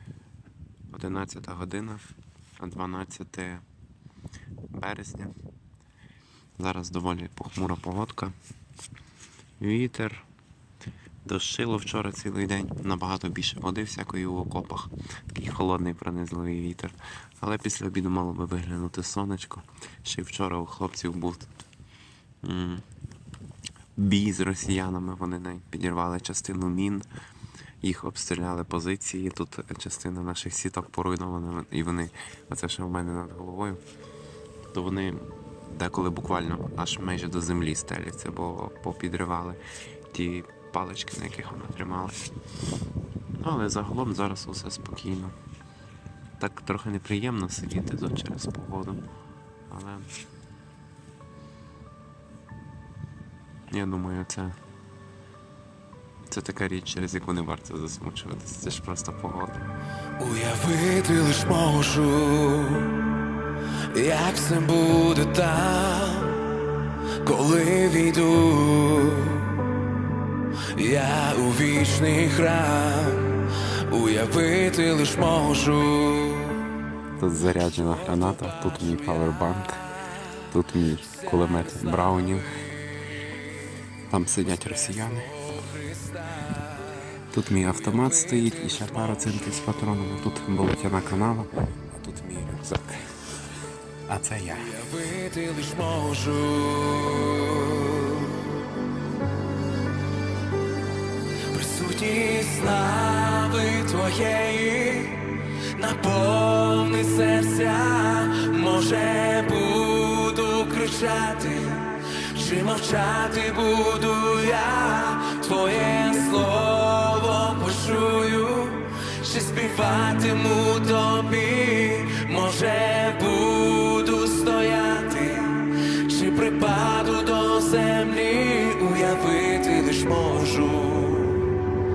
11 година, 12 березня. Зараз доволі похмура погодка. Вітер. Дощило вчора цілий день, набагато більше води всякої в окопах. Такий холодний пронизливий вітер. Але після обіду мало би виглянути сонечко. Ще й вчора у хлопців був бій з росіянами. Вони навіть підірвали частину мін, їх обстріляли позиції. Тут частина наших сіток поруйнована, і вони, оце що в мене над головою, то вони деколи буквально аж майже до землі стеляться, бо попідривали ті палички, на яких вони трималися. Ну, але загалом зараз усе спокійно. Так трохи неприємно сидіти тут через погоду. Але я думаю, це. Це така річ, через яку не варто засмучуватися. Це ж просто погода. Уявити лиш можу, як все буде там, коли війду, я у вічний храм, уявити лиш можу. Тут заряджена граната, тут мій павербанк, тут мій кулемет Браунінг. Там сидять росіяни. Тут мій автомат стоїть і ще пара цинків з патронами. Тут болотяна канава, а тут мій рюкзак. А це я. Уявити лиш можу. Присутність слави твоєї наповни серця, може буду кричати, чи мовчати буду я, твоє слово почую, чи співатиму тобі, може буду стояти, чи припаду до землі, уявити лиш можу.